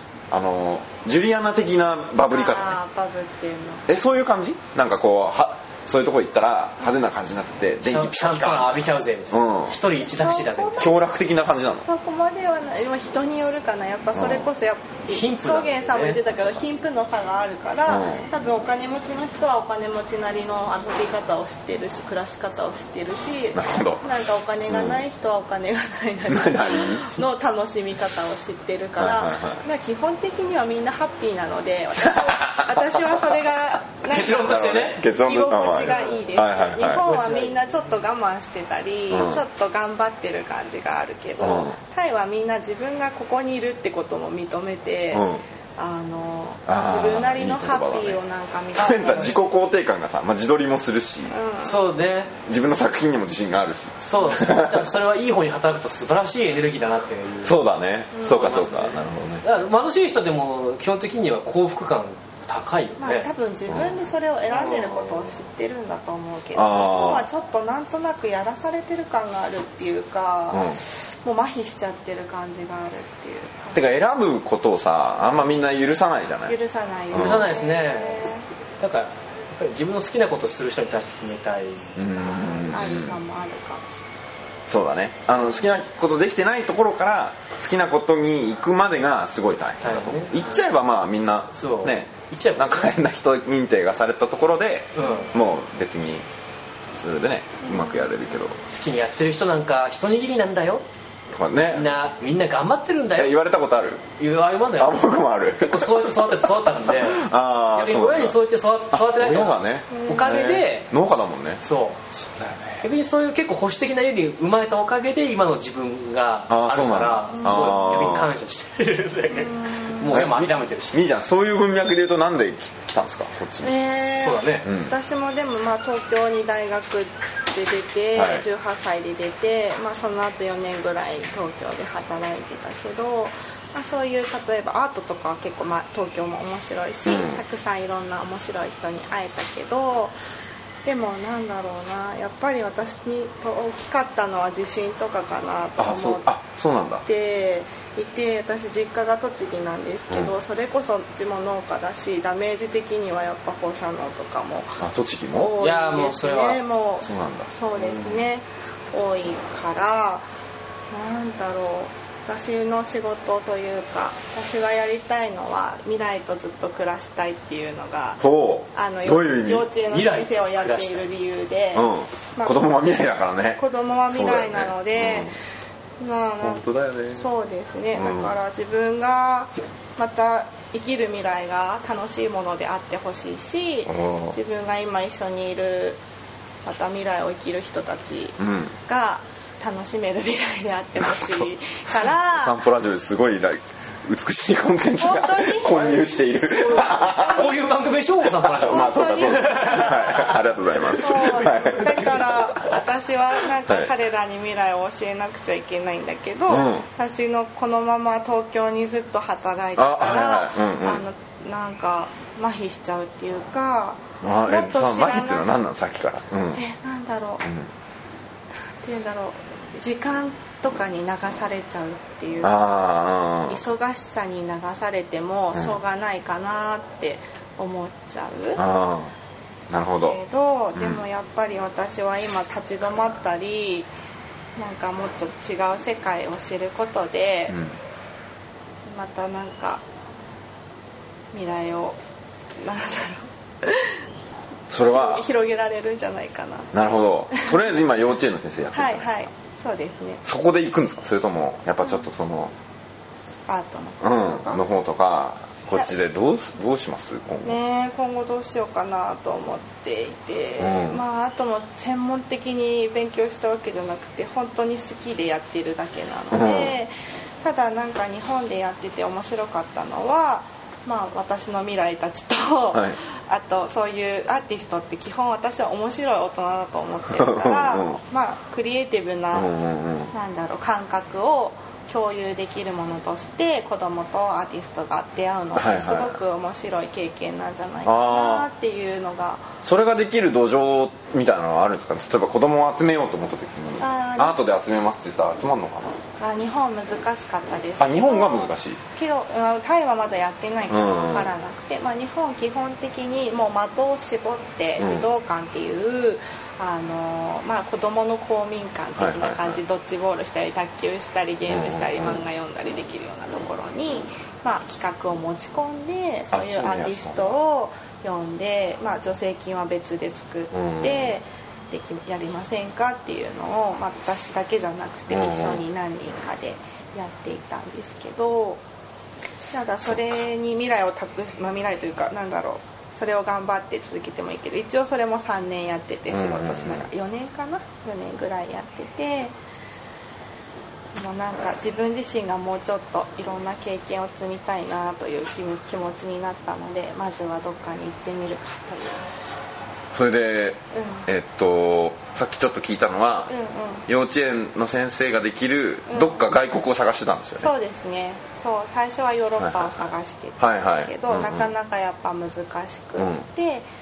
あのジュリアナ的なバブり方ねあーバブっていうのえそういう感じなんかこうはそういうとこ行ったら派手な感じになっててシ電ャン気ピシャピシパンャ浴びちゃうぜみたいうんな一人一タクシーだぜみたいな強楽的な感じなのそこまではないまあ人によるかなやっぱそれこそやっぱ貧富証なんだね言さんも言ってたけど貧富の差があるから、うん多分お金持ちの人はお金持ちなりの遊び方を知ってるし暮らし方を知ってるしなるほどなんかお金がない人はお金が ないなりうんないの楽しみ方を知ってるかはいはいはらまあ基本的にはみんなハッピーなので私は私はそれがなんか結論としてね結論居として心地がいいです、はいはいはい日本はみんなちょっと我慢してたり、うんちょっと頑張ってる感じがあるけど、うんタイはみんな自分がここにいるってことも認めて、うんあのあー自分なりのいい言ハ葉だねッピーをなんか見とりあえずはた自己肯定感がさ、まあ、自撮りもするし うんそうね自分の作品にも自信があるしそうだからそれはいい方に働くと素晴らしいエネルギーだなっていうそうだね、うんそうかそうか、なるほどねだから貧しい人でも基本的には幸福感高いよね、まあ多分自分でそれを選んでることを知ってるんだと思うけどあ今ーはちょっとなんとなくやらされてる感があるっていうか、もう麻痺しちゃってる感じがあるってうんてか選ぶことをさあんまみんな許さないじゃないいう許さないよね許さないですねだからやっぱり自分の好きなことをする人に対して冷たい、うんあるかもあるかもそうだねあの好きなことできてないところから好きなことに行くまでがすごい大変だと思う、大変行っちゃえばまあみんなそうね行っちゃえばなんか変な人認定がされたところで、うん、好もう別にそれでねうまくやれるけど、きにやってる人なんか一握りなんだよとかみんねなみんな頑張ってるんだえ言よわれたことある言われますあよ僕もある結構そうやって育って育ったんで あー逆にそうなんだ親にそうやって育て育てられたあ親がねおかげで、ね農家だもんねそうそうだよね逆にそういう結構保守的な家に生まれたおかげで今の自分があるかあーらそうすなんだごい逆あーに感謝して るもうえでも諦めてるしみみーちゃんそういう文脈で言うとなんで来たんですかこっちに、ねえそうだねうん私もでもまあ東京に大学で出て、はい18歳で出て、まあ、その後4年ぐらい東京で働いてたけど、まあ、そういう例えばアートとかは結構、まあ、東京も面白いし、うんたくさんいろんな面白い人に会えたけどでもなんだろうなやっぱり私にと大きかったのは自信とかかなとあそ思うってあそうなんだっていて私実家が栃木なんですけど、うんそれこそうちも農家だしダメージ的にはやっぱ放射能とかもあ栃木も多いいやーもでうそすれはねもうそうなんだそうですね、多いからなんだろう私の仕事というか私がやりたいのは未来とずっと暮らしたいっていうのがほうあのどういう意味幼稚園の未来と暮店をらやしたいっている理由で、うんまあ子供は未来だからね子供は未来なので、まあそうだよねうん本当だよねそうですね、うんだから自分がまた生きる未来が楽しいものであってほしいしうん自分が今一緒にいるまた未来を生きる人たちうんが楽しめる未来であってほしいか散ら歩ラジオですごいライ美しいコンテンツが本当に混入しているこういう番組でしょお子さんからし ょまあそうだそうだ本当にはいありがとうございますそうはいだから私はなんはかい彼らに未来を教えなくちゃいけないんだけど、うん私のこのまま東京にずっと働いてたらああ,、はいはいうんうんのなんか麻痺しちゃうっていうかまあもえっさとあ知マヒっらていうのはない何なのさっきからうんうんえなんだろうなんて言うんだろう時間とかに流されちゃうっていうかあー忙しさに流されてもしょうがないかなって思っちゃう。あーなるほどけどうんでもやっぱり私は今立ち止まったりなんかもっと違う世界を知ることで、うんまたなんか未来をなんだそれろはう広げられるんじゃないかななるほどとりあえず今幼稚園の先生やってるじはゃないいですかはいそうですねそこで行くんですかそれともやっぱちょっとそのアートのうんこの方とととか、かこっちでどうすどうします今後ねえ今後どうしようかなと思っていて、うんまああとも専門的に勉強したわけじゃなくて本当に好きでやってるだけなので、ただなんか日本でやってて面白かったのは。まあ、私の未来たちと、はい あとそういうアーティストって基本私は面白い大人だと思ってるからうんうんまあクリエイティブうな、んうんうんなんだろう感覚を共有できるものとして子供とアーティストが出会うのっはいはていすごく面白い経験なんじゃないかなっていうのがそれができる土壌みたいなのはあるんですかね例えば子供を集めようと思った時にあーアートで集めますって言ったら集まんのかあ日本難しかったですなあ日本が難しいけどうんタイはまだやってないからうん分からなくて、まあ、日本基本的にもう的を絞ってうん児童館っていう、あのまあ、子どもの公民館的なはいはい感はいじドッジボールしたり卓球したりゲームしたりうんうんうん漫画読んだりできるようなところに、まあ、企画を持ち込んでそういそうういうアやつーティストを呼んで、まあ、助成金は別で作って。うんできやりませんかっていうのを、まあ、私だけじゃなくてうん一緒に何人かでやっていたんですけどただそれに未来を託す、まあ、未来というかなんだろうそれを頑張って続けてもいいけど一応それも3年やってて仕事しながら4年かな4年ぐらいやっててもうなんか自分自身がもうちょっといろんな経験を積みたいなという気気持ちになったのでまずはどっかに行ってみるかというそれでうんえっとさっきちょっと聞いたのは、うんうん幼稚園の先生ができるうんどっか外国を探してたんですよね、そうですねそう最初はヨーロッパを探してはたいはいんだけど、はいはいうんうんなかなかやっぱ難しくって、うん